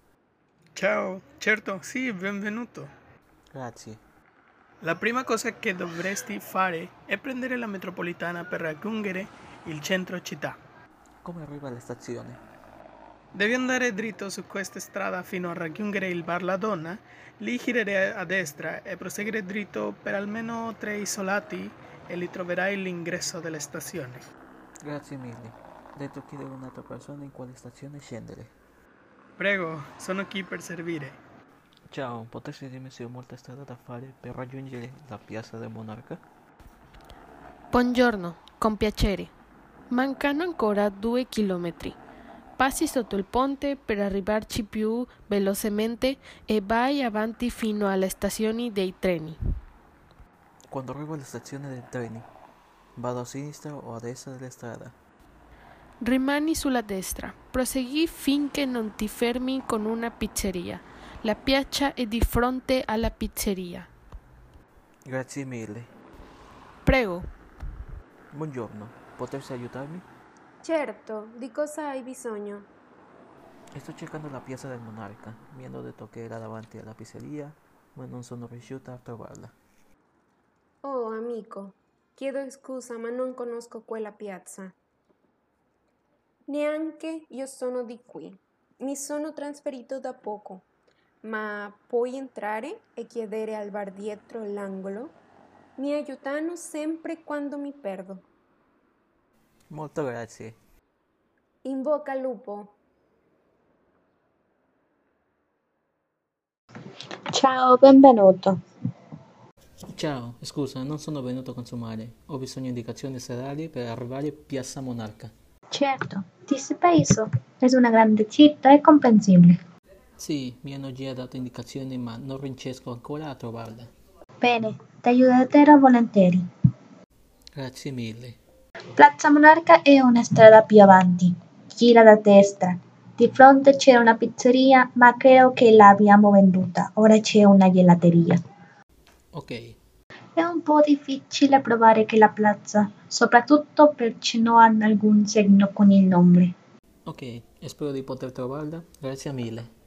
Ciao, certo, sì, benvenuto. Grazie. La prima cosa che dovresti fare è prendere la metropolitana per raggiungere il centro città. Come arrivo alla stazione? Devi andare dritto su questa strada fino a raggiungere il bar La Donna, lì girare a destra e proseguire dritto per almeno tre isolati e lì troverai l'ingresso della stazione. Grazie mille. Detto chiedere a un'altra persona in quale stazione scendere. Prego, sono qui per servire. Ciao, potresti dirmi se ho molta strada da fare per raggiungere la Piazza del Monarca? Buongiorno, con piacere. Mancano ancora due chilometri. Passi sotto il ponte per arrivarci più velocemente e vai avanti fino alle stazioni dei treni. Quando arrivo alla stazione del treni, vado a sinistra o a destra della strada? Rimani sulla destra, prosegui finché non ti fermi con una pizzeria. La piazza è di fronte alla pizzeria. Grazie mille. Prego, Buongiorno, potresti aiutarmi? Certo, di cosa hai bisogno? Sto cercando la Piazza del Monarca. Mi hanno detto che era davanti alla pizzeria, ma non sono riuscita a trovarla. Oh, amico, chiedo scusa ma non conosco quella piazza. Neanche io sono di qui. Mi sono trasferito da poco. Ma puoi entrare e chiedere al bar dietro l'angolo? Mi aiutano sempre quando mi perdo. Molto grazie. In bocca al lupo. Ciao, benvenuto. Ciao, scusa, non sono venuto a consumare. Ho bisogno di indicazioni serali per arrivare a Piazza Monarca. Certo, ti paese è una grande città e comprensibile. Sì, mi hanno già dato indicazioni, ma non riesco ancora a trovarla. Bene, ti aiuterò volentieri. Grazie mille. Piazza Monarca è una strada più avanti. Gira da destra. Di fronte c'era una pizzeria, ma credo che l'abbiamo venduta. Ora c'è una gelateria. Ok, È un po' difficile provare che la piazza, soprattutto perché non hanno alcun segno con il nome. ok, spero di poter trovarla. Grazie mille.